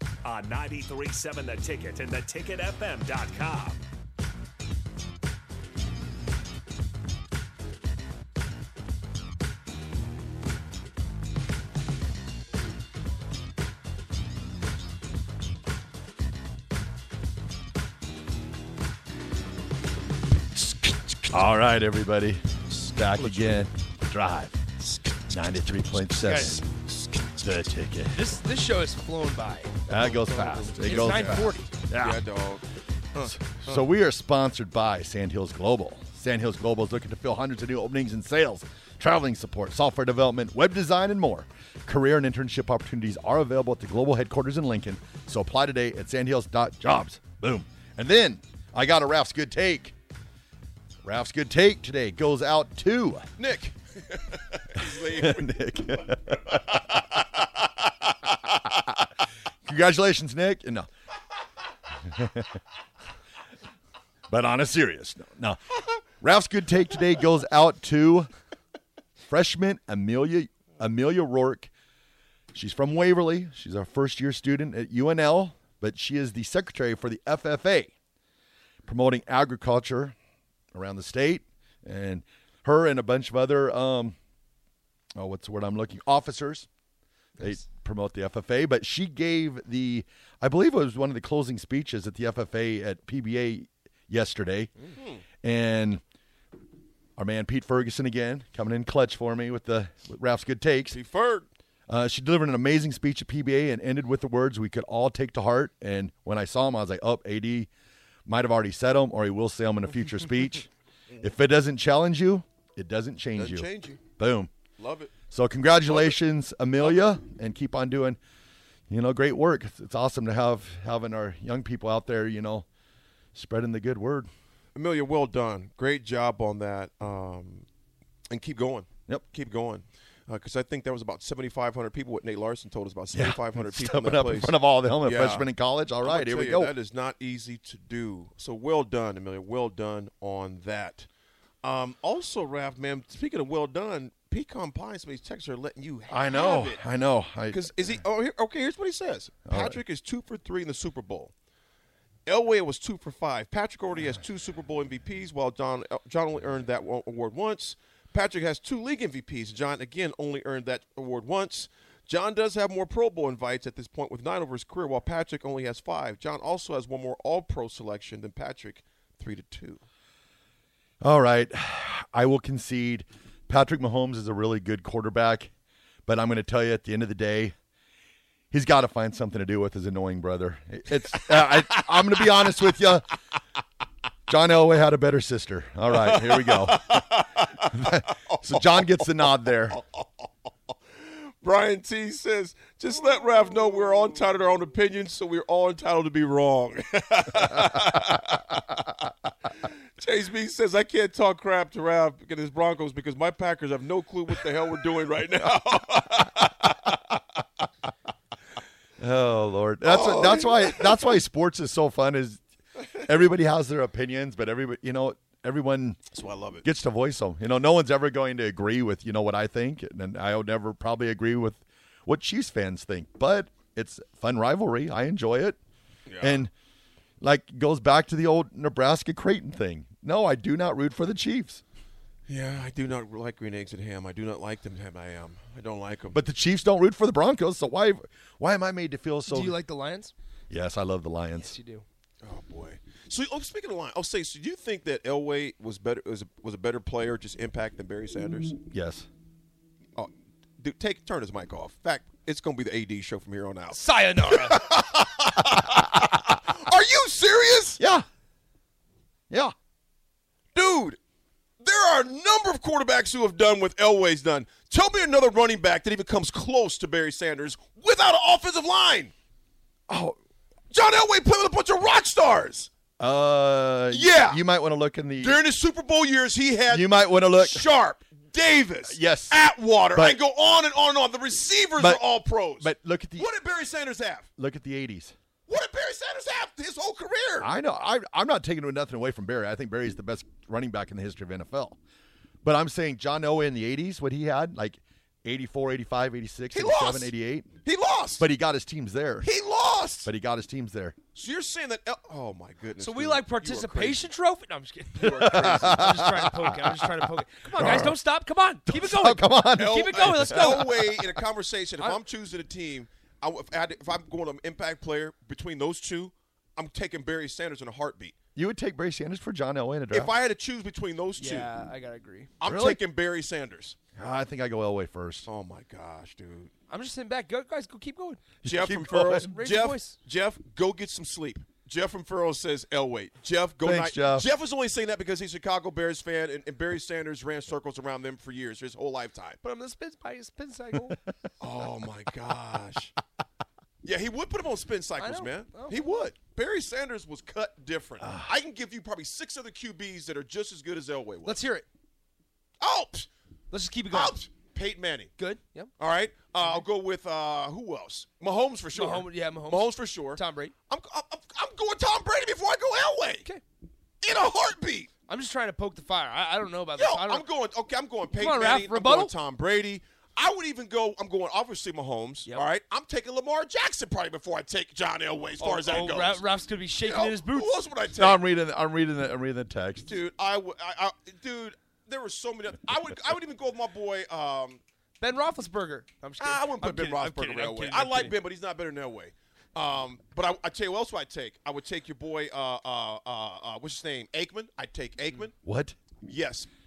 on 937 The Ticket and theticketfm.com. All right, everybody. Back again. Drive. 93.7. The ticket. This this show is flown by. That goes fast. It it's goes fast. 940. Yeah. dog. So we are sponsored by Sandhills Global. Sandhills Global is looking to fill hundreds of new openings in sales, traveling support, software development, web design, and more. Career and internship opportunities are available at the global headquarters in Lincoln. So apply today at sandhills.jobs. Boom. And then I got a Ralph's good take. Ralph's good take today goes out to Nick. Nick. Congratulations, Nick. No. but on a serious note, no. Ralph's good take today goes out to freshman Amelia Amelia Rourke. She's from Waverly. She's our first year student at UNL, but she is the secretary for the FFA, promoting agriculture around the state. And her and a bunch of other um, oh, what's the word I'm looking? Officers. They promote the FFA, but she gave the, I believe it was one of the closing speeches at the FFA at PBA yesterday, and our man Pete Ferguson again coming in clutch for me with the with Ralph's good takes. Deferred. Uh, she delivered an amazing speech at PBA and ended with the words we could all take to heart. And when I saw him, I was like, "Oh, AD might have already said them, or he will say them in a future speech." if it doesn't challenge you, it doesn't change Doesn't you. change you. Boom. Love it. So congratulations, Amelia, and keep on doing, you know, great work. It's, it's awesome to have having our young people out there, you know, spreading the good word. Amelia, well done. Great job on that. Um, and keep going. Yep. Keep going. Because I think that was about 7,500 people. What Nate Larson told us about 7,500 people in Stepping that up place. in front of all the helmet Yeah. freshmen in college. All I'm gonna right, here tell we you, go. That is not easy to do. So well done, Amelia. Well done on that. Um, also, Raph, man. Speaking of well done, pecan pie. Somebody's texts are letting you. Have I know, It. I know. I, Because is he? Oh, here, okay. Here's what he says. Patrick is two for three in the Super Bowl. Elway was two for five. Patrick already has two Super Bowl MVPs, while John uh, John only earned that one award once. Patrick has two league MVPs. John again only earned that award once. John does have more Pro Bowl invites at this point with nine over his career, while Patrick only has five. John also has one more All Pro selection than Patrick, three to two. All right. I will concede Patrick Mahomes is a really good quarterback, but I'm going to tell you at the end of the day, he's got to find something to do with his annoying brother. It's uh, I, I'm going to be honest with you. John Elway had a better sister. All right, here we go. so John gets the nod there. Brian T says, just let Ralph know we're all entitled to our own opinions, so we're all entitled to be wrong. Chase B says, I can't talk crap to Ralph and his Broncos because my Packers have no clue what the hell we're doing right now. Oh Lord, that's that's why that's why sports is so fun. Is everybody has their opinions, but everybody you know everyone That's why I love it. gets to voice them. You know, no one's ever going to agree with you know what I think, and then I'll never probably agree with what Chiefs fans think. But it's fun rivalry. I enjoy it, and like goes back to the old Nebraska Creighton thing. No, I do not root for the Chiefs, Yeah, I do not like green eggs and ham. I do not like them ham I am. I don't like them. but the Chiefs don't root for the Broncos. So why why am I made to feel so? Do you like the Lions? yes, I love the Yes, Lions. you do. oh boy. So oh, speaking of line, I'll say, so do you think that Elway was better was a, was a better player just impact than Barry Sanders? Yes. Oh, dude, take turn his mic off. In fact, it's going to be the AD show from here on out. Sayonara. Are you serious? Yeah. Yeah. Dude, there are a number of quarterbacks who have done what Elway's done. Tell me another running back that even comes close to Barry Sanders without an offensive line. Oh. John Elway played with a bunch of rock stars. Uh. Yeah. You might want to look in the. During his Super Bowl years, he had You might want to look. Sharp, Davis, Yes. Atwater. But- I can go on and on and on. The receivers But- are all pros. but look at the- What did Barry Sanders have? Look at the '80s. What did Barry Sanders have his whole career? I know. I, I'm not taking nothing away from Barry. I think Barry's the best running back in the history of NFL. But I'm saying John Elway in the 80s, what he had, like 84, 85, 86, He 87, lost. 88. He lost. But he got his teams there. he lost. But he got his teams there. so you're saying that? El- oh my goodness. So we dude. like You are crazy. participation trophy. No, I'm just kidding. I'm just trying to poke it. I'm just trying to poke it. Come on, guys, don't stop. Come on, keep it going. come on. No- keep it going. Let's go. No way in a conversation. If I- I'm choosing a team, I, if, I, if I'm going to an impact player between those two, I'm taking Barry Sanders in a heartbeat. You would take Barry Sanders for John Elway in a draft? If I had to choose between those two, Yeah, I gotta agree. I'm Really? taking Barry Sanders. Ah, I think I go Elway first. Oh my gosh, dude. I'm just sitting back. Go, guys, go. Keep going. Jeff Keep from going. Furrows. Raise your Jeff, voice. Jeff, go get some sleep. Jeff from Furrows says Elway. Jeff, go Thanks, night. Jeff. was only saying that because he's a Chicago Bears fan, and, and Barry Sanders ran circles around them for years, his whole lifetime. Put him in the spin, spin cycle. Oh my gosh. Yeah, he would put him on spin cycles, know. man. Oh. He would. Barry Sanders was cut different. Ah. I can give you probably six other QBs that are just as good as Elway was. Let's hear it. oh, psh, Let's just keep it going. oh, psh. Peyton Manning. Good. Yep. All right, uh, I'll go with uh, who else? Mahomes for sure. Mahomes- yeah, Mahomes. for sure. Tom Brady. I'm, I'm, I'm going Tom Brady before I go Elway. Okay. In a heartbeat. I'm just trying to poke the fire. I, I don't know about Yo, this. I don't, I'm going. Okay, I'm going Peyton on, Ralph, Manning. I'm rebuttal? going Tom Brady. I would even go. I'm going obviously Mahomes. Yep. All right, I'm taking Lamar Jackson probably before I take John Elway. As far as that oh, goes, Ra- Ralph's gonna be You shaking know, in his boots. Who else would I take? No, I'm reading. the- I'm reading. The, I'm reading the text. dude, I would. I, I, dude, there were so many. I would. I would even go with my boy. Um, Ben Roethlisberger. I'm just kidding. Ah, I wouldn't put I'm Ben kidding. I'm kidding. Roethlisberger I'm Elway. kidding. I I'm like kidding. Ben, but he's not better than Elway. Um, but I, I tell you, what else would I take? I would take your boy. Uh, uh, uh, uh, what's his name? Aikman. I'd take Aikman. What? Yes.